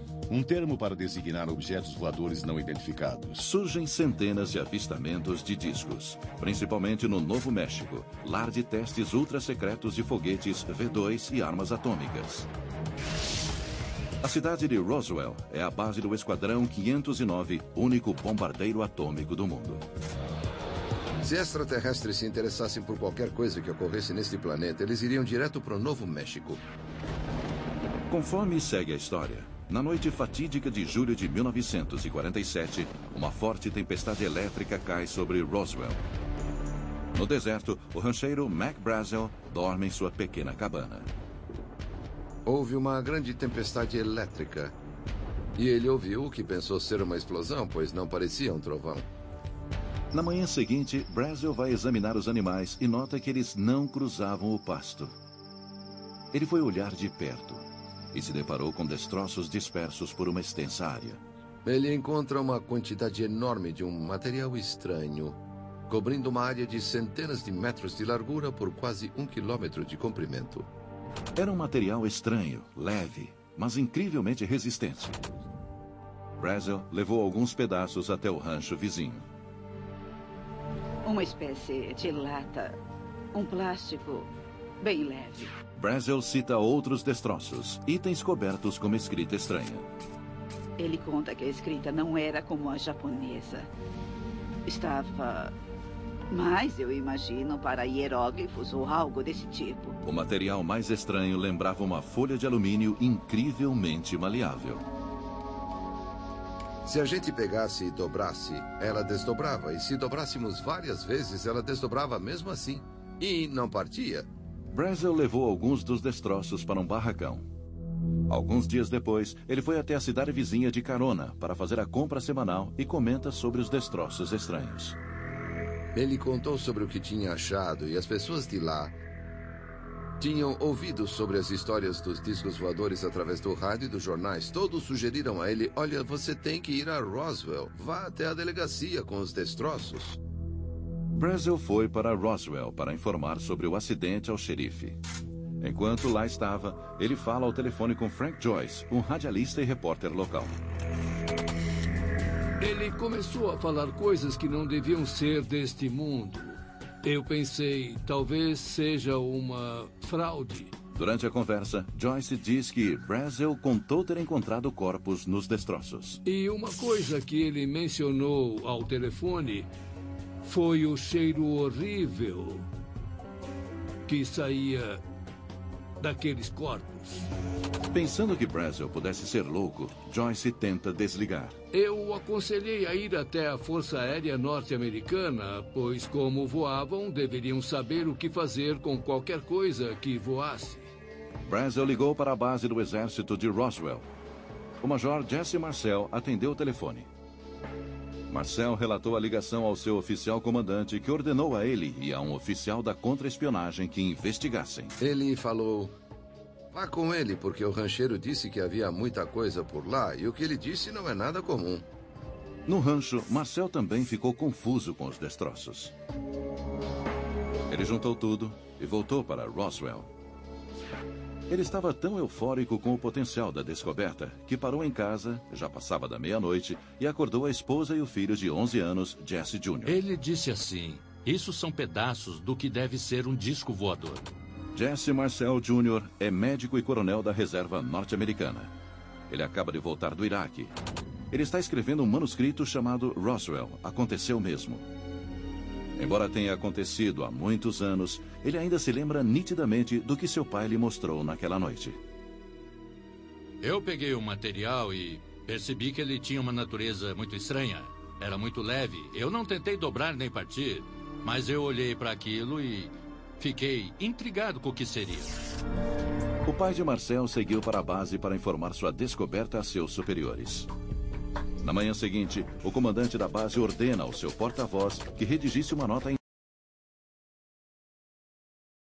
um termo para designar objetos voadores não identificados. Surgem centenas de avistamentos de discos, principalmente no Novo México, lar de testes ultra secretos de foguetes V2 e armas atômicas. A cidade de Roswell é a base do Esquadrão 509, único bombardeiro atômico do mundo. Se extraterrestres se interessassem por qualquer coisa que ocorresse neste planeta, eles iriam direto para o Novo México. Conforme segue a história, na noite fatídica de julho de 1947, uma forte tempestade elétrica cai sobre Roswell. No deserto, o rancheiro Mac Brazel dorme em sua pequena cabana. Houve uma grande tempestade elétrica. E ele ouviu o que pensou ser uma explosão, pois não parecia um trovão. Na manhã seguinte, Brazel vai examinar os animais e nota que eles não cruzavam o pasto. Ele foi olhar de perto e se deparou com destroços dispersos por uma extensa área. Ele encontra uma quantidade enorme de um material estranho, cobrindo uma área de centenas de metros de largura por quase um quilômetro de comprimento. Era um material estranho, leve, mas incrivelmente resistente. Brazel levou alguns pedaços até o rancho vizinho. Uma espécie de lata. Um plástico bem leve. Brazel cita outros destroços, itens cobertos com escrita estranha. Ele conta que a escrita não era como a japonesa. Estava mais, eu imagino, para hieróglifos ou algo desse tipo. O material mais estranho lembrava uma folha de alumínio incrivelmente maleável. Se a gente pegasse e dobrasse, ela desdobrava. E se dobrássemos várias vezes, ela desdobrava mesmo assim. E não partia. Brazel levou alguns dos destroços para um barracão. Alguns dias depois, ele foi até a cidade vizinha de Carona para fazer a compra semanal e comenta sobre os destroços estranhos. Ele contou sobre o que tinha achado e as pessoas de lá tinham ouvido sobre as histórias dos discos voadores através do rádio e dos jornais. Todos sugeriram a ele: olha, você tem que ir a Roswell. Vá até a delegacia com os destroços. Brazel foi para Roswell para informar sobre o acidente ao xerife. Enquanto lá estava, ele fala ao telefone com Frank Joyce, um radialista e repórter local. Ele começou a falar coisas que não deviam ser deste mundo. Eu pensei, talvez seja uma fraude. Durante a conversa, Joyce diz que Brazel contou ter encontrado corpos nos destroços. E uma coisa que ele mencionou ao telefone foi o cheiro horrível que saía daqueles corpos. Pensando que Brazel pudesse ser louco, Joyce tenta desligar. Eu o aconselhei a ir até a Força Aérea Norte-Americana, pois, como voavam, deveriam saber o que fazer com qualquer coisa que voasse. Brazel ligou para a base do exército de Roswell. O major Jesse Marcel atendeu o telefone. Marcel relatou a ligação ao seu oficial comandante, que ordenou a ele e a um oficial da contra-espionagem que investigassem. Ele falou: Vá com ele, porque o rancheiro disse que havia muita coisa por lá e o que ele disse não é nada comum. No rancho, Marcel também ficou confuso com os destroços. Ele juntou tudo e voltou para Roswell. Ele estava tão eufórico com o potencial da descoberta que parou em casa, já passava da meia-noite, e acordou a esposa e o filho de 11 anos, Jesse Jr. Ele disse assim: Isso são pedaços do que deve ser um disco voador. Jesse Marcel Jr. é médico e coronel da reserva norte-americana. Ele acaba de voltar do Iraque. Ele está escrevendo um manuscrito chamado Roswell Aconteceu Mesmo. Embora tenha acontecido há muitos anos, ele ainda se lembra nitidamente do que seu pai lhe mostrou naquela noite. Eu peguei o material e percebi que ele tinha uma natureza muito estranha. Era muito leve. Eu não tentei dobrar nem partir, mas eu olhei para aquilo e fiquei intrigado com o que seria. O pai de Marcel seguiu para a base para informar sua descoberta a seus superiores. Na manhã seguinte, o comandante da base ordena ao seu porta-voz que redigisse uma nota em